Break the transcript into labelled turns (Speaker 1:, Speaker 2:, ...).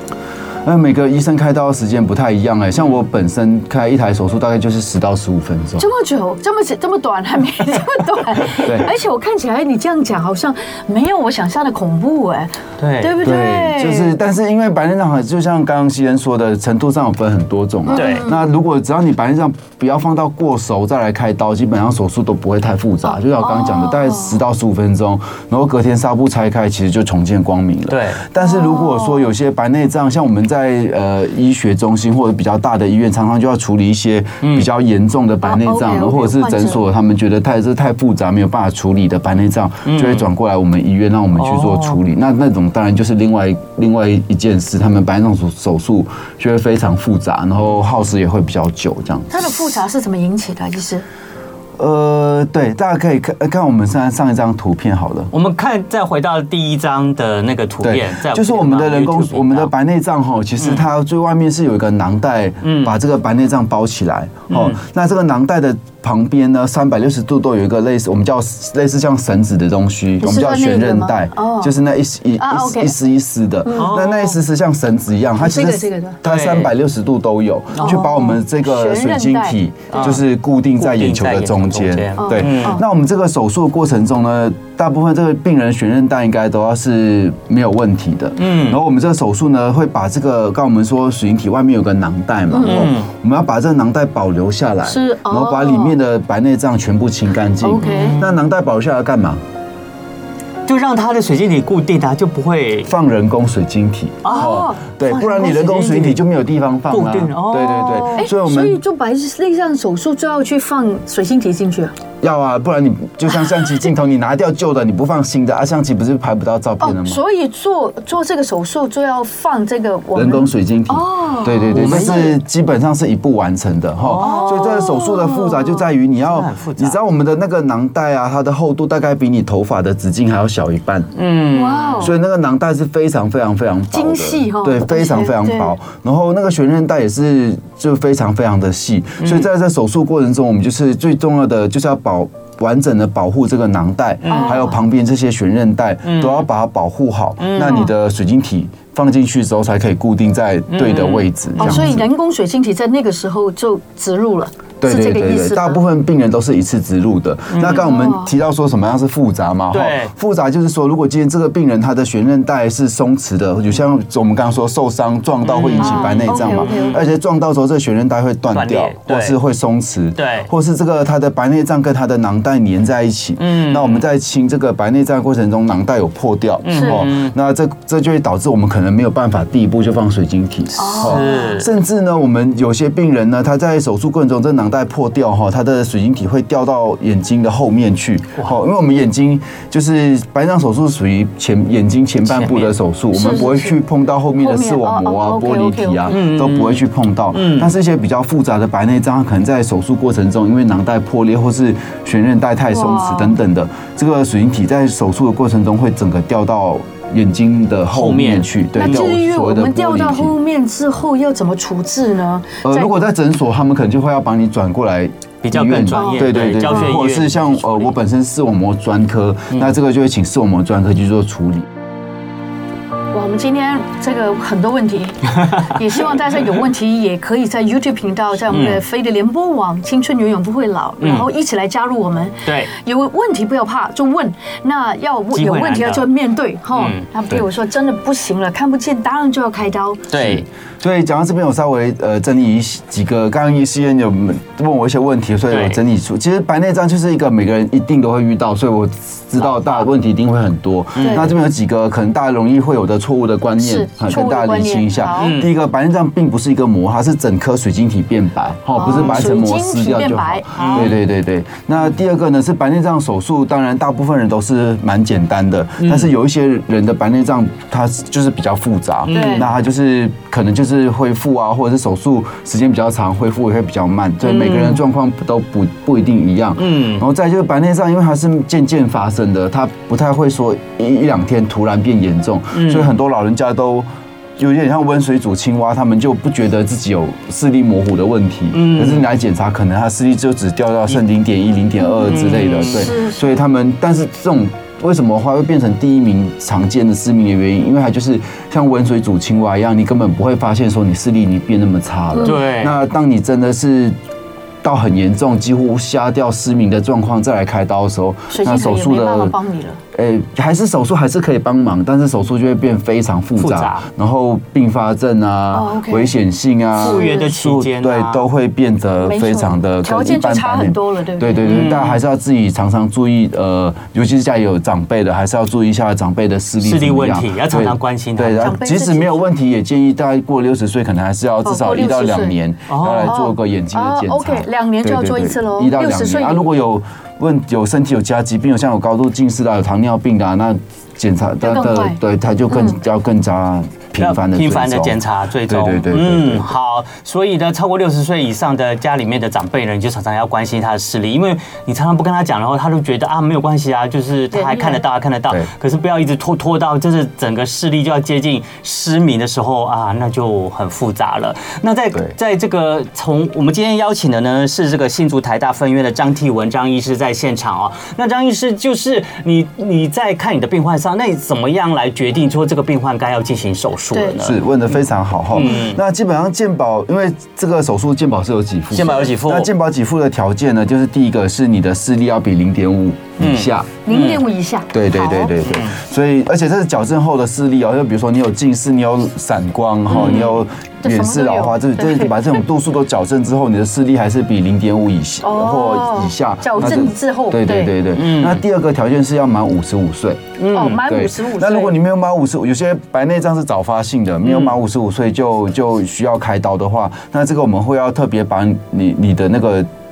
Speaker 1: 那每个医生开刀的时间不太一样哎，像
Speaker 2: 嗯
Speaker 1: 我本身开一台手术大概就是十到十五分钟
Speaker 2: 这。么久，这么久这么短，还 没这么短。
Speaker 1: 对
Speaker 2: 而且我看起来你这样讲，好像没有我想象的恐怖哎，
Speaker 3: 对
Speaker 2: 对不对？
Speaker 1: 就是，但是因为白内障很就像刚刚西恩说的，程度上有分很多种啊。
Speaker 3: 对
Speaker 1: 那如果只要你白内障不要放到过熟再来开刀，基本上手术都不会太复杂。就像我刚刚讲的，大概十到十五分钟，然后隔天纱布拆开，其实就重见光明了。
Speaker 3: 对
Speaker 1: 但是如果说有些白内障，像我们在呃医学中心或者比较大的医院，常常就要处理一些比较严重的白内
Speaker 2: 啊
Speaker 1: 障，
Speaker 2: ，OK，OK，
Speaker 1: 然后或者是诊所他们觉得太这太复杂，没有办法处理的白内障，就会转过来我们医院让我们去做处理。那那种当然就是另外另外一件事，他们白内障手手术就会非常复杂，然后耗时也会比较久这样子。
Speaker 2: 它的复杂是怎么引起的啊？医师，
Speaker 1: 哦
Speaker 2: 嗯
Speaker 1: 呃，对，大家可以看看我们上上一张图片好了。
Speaker 3: 我们看，再回到第一张的那个图
Speaker 1: 对
Speaker 3: 片，在，
Speaker 1: 就是我们的人工
Speaker 3: YouTube，嗯
Speaker 1: 我们的白内障吼，其实它最外面是有一个囊袋，把这个白内障包起来
Speaker 3: 嗯
Speaker 1: 哦。那这个囊袋的旁边呢，三百六十度都有一个类似我们叫类似像绳子的东西，
Speaker 2: 是
Speaker 1: 我们叫
Speaker 2: 说那个
Speaker 1: 悬韧
Speaker 2: 吗
Speaker 1: 带
Speaker 2: 哦，
Speaker 1: 就是那一丝一
Speaker 2: 啊
Speaker 1: 一丝
Speaker 2: OK 嗯
Speaker 1: 一丝一丝的。那那一丝丝像绳子一样，它其
Speaker 2: 这个这个
Speaker 1: 实
Speaker 2: 这个哦
Speaker 1: 它
Speaker 3: 对
Speaker 1: 三百六十度都有，去把我们这个
Speaker 2: 悬
Speaker 1: 水
Speaker 2: 韧
Speaker 1: 晶
Speaker 2: 带
Speaker 1: 体就是固定在
Speaker 3: 固定
Speaker 1: 眼球
Speaker 3: 在
Speaker 1: 的
Speaker 3: 眼球中间
Speaker 1: 中间。对
Speaker 2: 嗯嗯，
Speaker 1: 那我们这个手术的过程中呢，大部分这个病人悬韧带应该都要是没有问题的。嗯，然后我们这个手术呢，会把这个刚刚我们说水晶体外面有个囊袋嘛，嗯，我们要把这个囊袋保留下来，
Speaker 2: 是哦
Speaker 1: 然后把里面的白内障全部清干净。
Speaker 2: OK
Speaker 1: 那囊袋保留下来干嘛？
Speaker 3: 就让它的水晶体固定啊，就不会
Speaker 1: 放人工水晶体。
Speaker 2: 哦
Speaker 1: 对，
Speaker 3: 放
Speaker 1: 不然你人工水晶体就没有地方放了、
Speaker 3: 固定哦
Speaker 1: 对对
Speaker 2: 哎
Speaker 1: 对，所以我
Speaker 2: 所以
Speaker 1: 们
Speaker 2: 做白内障手术就要去放水晶体进去啊？
Speaker 1: 要啊，不然你就像相机镜头，你拿掉旧的，你不放新的啊，相机不是拍不到照片了
Speaker 2: 哦，
Speaker 1: 吗？
Speaker 2: 所以做做这个手术就要放这个我们
Speaker 1: 人工水晶体。
Speaker 2: 哦
Speaker 1: 对对对，
Speaker 3: 我
Speaker 1: 但
Speaker 3: 们
Speaker 1: 是基本上是一步完成的哈。所以这个手术的复杂就在于你
Speaker 3: 真
Speaker 1: 要
Speaker 3: 啊的很复，杂
Speaker 1: 你知道我们的那个囊袋啊，它的厚度大概比你头发的直径还要小一半，
Speaker 3: 嗯
Speaker 2: 哇哦，
Speaker 1: 所以那个囊袋是非常非常非常薄的，
Speaker 2: 精细哦
Speaker 1: 对，非常非常薄。然后那个悬韧带也是就非常非常的细，所以在这手术过程中，我们就是最重要的就是要保。完整的保护这个囊袋，
Speaker 2: 嗯
Speaker 1: 还有旁边这些悬韧带，都要把它保护好。
Speaker 2: 嗯
Speaker 1: 那你的水晶体放进去之后，才可以固定在对的位置。这
Speaker 2: 哦，
Speaker 1: 样子
Speaker 2: 所以人工水晶体在那个时候就植入了，
Speaker 1: 对
Speaker 2: 是
Speaker 1: 对
Speaker 2: 这个
Speaker 1: 对
Speaker 2: 意
Speaker 1: 对，
Speaker 2: 思吗。嗯
Speaker 1: 大部分病人都是一次植入的。那刚刚我们提到说什么样是复杂嘛？
Speaker 3: 对
Speaker 1: 哈复杂就是说，如果今天这个病人他的悬韧带是松弛的，有像我们刚刚说受伤撞到会引起白内障嘛
Speaker 2: 嗯哦，，OK，OK，OK
Speaker 1: 而且撞到之后这个悬韧带会断
Speaker 3: 断裂
Speaker 1: 掉，
Speaker 3: 对
Speaker 1: 或是会松弛，
Speaker 3: 对
Speaker 1: 或是这个他的白内障跟他的囊袋粘在一起。嗯，那我们在清这个白内障的过程中，囊袋有破掉，
Speaker 2: 是
Speaker 1: 哦，那这这就会导致我们可能没有办法第一步就放水晶体，哦
Speaker 3: 是
Speaker 1: 甚至呢，我们有些病人呢，他在手术过程中，这囊袋破掉哈，他的水晶体会掉到眼睛的后面去。好，因为我们眼睛就是白内障手术属于前眼睛前半部的手术，我
Speaker 2: 是
Speaker 1: 们
Speaker 2: 是
Speaker 1: 不会
Speaker 2: 是
Speaker 1: 去碰到后面的
Speaker 2: 后面
Speaker 1: 视网膜啊、
Speaker 2: 哦哦
Speaker 1: 玻璃体啊
Speaker 2: OK，OK，OK，
Speaker 1: 都不会去碰到。但是一些比较复杂的白内障，它可能在手术过程中，因为囊袋破裂或是悬韧带太松
Speaker 2: 哇
Speaker 1: 弛等等的，这个水晶体在手术的过程中会整个掉到。眼睛的后面去。对，
Speaker 2: 那
Speaker 1: 叫
Speaker 2: 至于
Speaker 1: 所
Speaker 2: 我
Speaker 1: 谓的
Speaker 2: 们掉
Speaker 1: 玻璃
Speaker 2: 到
Speaker 1: 体
Speaker 2: 后面之后要怎么处置呢？
Speaker 1: 呃，
Speaker 2: 在
Speaker 1: 如果在诊所，他们可能就会要把你转过来
Speaker 3: 比较
Speaker 1: 医院
Speaker 3: 更专
Speaker 2: 哦
Speaker 3: 业
Speaker 1: 哦对
Speaker 3: 对
Speaker 1: 对对，
Speaker 3: 教学医院
Speaker 1: 或者是像
Speaker 3: 处
Speaker 1: 呃，
Speaker 3: 理嗯
Speaker 1: 我本身视网膜专科，那这个就会请视网膜专科去做处理。
Speaker 2: 哇，我们今天这个很多问 题，也希望大家有问题也可以在 YouTube 频道，在我们的飞碟联播网“青春永远不会老”，
Speaker 1: 嗯
Speaker 2: 然后一起来加入我们。
Speaker 3: 对，
Speaker 2: 有问题不要怕，就问。那要问
Speaker 3: 机
Speaker 2: 有
Speaker 3: 会难得
Speaker 2: 问题要就面对哈
Speaker 3: 嗯。
Speaker 2: 那比如说真的不行了，看不见，当然就要开刀。
Speaker 3: 对，
Speaker 1: 所以讲到这边，我稍微呃整理一些几个，刚刚医师有问我一些问题，所以
Speaker 3: 对
Speaker 1: 我整理出，其实白内障就是一个每个人一定都会遇到，所以我知道大家问题一定会很多。
Speaker 3: 嗯
Speaker 2: 对
Speaker 1: 那这边有几个可能大家容易会有的错误的观
Speaker 2: 是
Speaker 1: 念，呃
Speaker 2: 错误
Speaker 1: 跟
Speaker 2: 的
Speaker 1: 大家
Speaker 2: 观
Speaker 1: 理
Speaker 2: 念
Speaker 1: 清一下
Speaker 2: 好。
Speaker 3: 嗯
Speaker 1: 第一个，白内障并不是一个膜，它是整颗水晶体变白，哦，不是白成膜
Speaker 2: 嗯水晶
Speaker 1: 撕掉
Speaker 2: 体
Speaker 1: 就
Speaker 2: 变
Speaker 1: 好
Speaker 2: 白好。
Speaker 1: 对对对对。那第二个呢是白内障手术，当然大部分人都是蛮简单的，但是有一些人的白内障它就是比较复杂。
Speaker 2: 对
Speaker 1: 那它就是可能就是恢复啊，或者是手术时间比较长，恢复也会比较慢，所以每个人的状况都不不一定一样。
Speaker 3: 嗯
Speaker 1: 嗯，然后再就是白内障，因为它是渐渐发生的，它不太会说一一两天突然变严重，
Speaker 2: 嗯
Speaker 1: 所以很多老人家都。有点像温水煮青蛙，他们就不觉得自己有视力模糊的问题，
Speaker 2: 嗯
Speaker 1: 可是你来检查，可能他视力就只掉到剩零点一、零点二之类的，
Speaker 2: 嗯是
Speaker 1: 对，所以他们，但是这种为什么它会变成第一名常见的失明的原因，因为它就是像温水煮青蛙一样，你根本不会发现说你视力已经变那么差了，
Speaker 3: 对
Speaker 1: 那当你真的是到很严重，几乎瞎掉失明的状况再来开刀的时候
Speaker 2: 水，晶
Speaker 1: 那手
Speaker 2: 体也
Speaker 1: 术
Speaker 2: 没办法
Speaker 1: 的
Speaker 2: 帮你了。
Speaker 1: 诶，还是手术还是可以帮忙，但是手术就会变非常复杂，
Speaker 3: 复杂
Speaker 1: 然后并发症啊、
Speaker 2: 哦，OK
Speaker 1: 危险性啊、
Speaker 3: 复原的期间啊
Speaker 1: 对，都会变得非常的
Speaker 2: 没错条件就差很多了对不对嗯
Speaker 1: 对对对，大家还是要自己常常注意，呃，尤其是家里有长辈的，还是要注意一下长辈的视力
Speaker 3: 视力
Speaker 1: 怎么
Speaker 3: 问
Speaker 1: 样
Speaker 3: 题要常常
Speaker 1: 对
Speaker 3: 关心他
Speaker 1: 对，然
Speaker 2: 长
Speaker 1: 后
Speaker 2: 辈
Speaker 1: 即
Speaker 2: 自
Speaker 1: 使
Speaker 2: 己
Speaker 1: 没有问题，也建议大概过六十岁，可能还是要
Speaker 2: 哦
Speaker 1: 至
Speaker 2: 过
Speaker 1: 少一
Speaker 2: 60
Speaker 1: 到两
Speaker 2: 岁
Speaker 1: 年，
Speaker 3: 哦
Speaker 1: 要来做个眼睛的检查。
Speaker 2: 哦，OK，两年就要
Speaker 1: 对对
Speaker 2: 做一次
Speaker 1: 对
Speaker 2: 咯
Speaker 1: 一到两
Speaker 2: 60岁
Speaker 1: 年啊，如果有问有身体有其他疾病，有像有高度近视的啊、有糖尿病的啊，那检查
Speaker 2: 要
Speaker 1: 的
Speaker 2: 更快嗯
Speaker 1: 的对，它就更要更加频繁的
Speaker 3: 频繁的检查追踪，
Speaker 1: 对对对对对
Speaker 3: 嗯，好，所以呢，超过六十岁以上的家里面的长辈呢，你就常常要关心他的视力，因为你常常不跟他讲，然后他就觉得啊没有关系啊，就是他还看得到，还看得到
Speaker 1: 对，
Speaker 3: 可是不要一直拖拖到就是整个视力就要接近失明的时候啊，那就很复杂了。那在
Speaker 1: 对
Speaker 3: 在这个从我们今天邀请的呢是这个新竹台大分院的张替文张医师在现场哦，那张医师就是你你在看你的病患上，那你怎么样来决定说这个病患该要进行手术了呢？
Speaker 1: 是问的非常好哈、
Speaker 3: 嗯
Speaker 1: 那基本上健保，因为这个手术健保是有给付的，
Speaker 3: 健保有给付
Speaker 1: 那健保给付的条件呢，就是第一个是你的视力要比零点五
Speaker 3: 嗯
Speaker 1: 以下。
Speaker 2: 零点五以下。
Speaker 1: 嗯对对
Speaker 2: 好
Speaker 1: 对对对，所以而且这是矫正后的视力哦，就比如说你有近视，你有散光哈，
Speaker 3: 嗯
Speaker 1: 你有远视老花，
Speaker 2: 这什么
Speaker 1: 这
Speaker 2: 都有
Speaker 1: 这把这种度数都矫正之后，你的视力还是比零点五以下
Speaker 2: 哦
Speaker 1: 或以下。
Speaker 2: 矫正
Speaker 1: 那这
Speaker 2: 之后
Speaker 1: 对对对对。
Speaker 3: 嗯
Speaker 1: 那第二个条件是要满五十五岁，
Speaker 2: 哦，满
Speaker 1: 对
Speaker 2: 五十五。
Speaker 1: 那如果你没有满五十五，有些白内障是早发性的，没有满五十五岁就就需要开刀的话，那这个我们会要特别把你你的那个。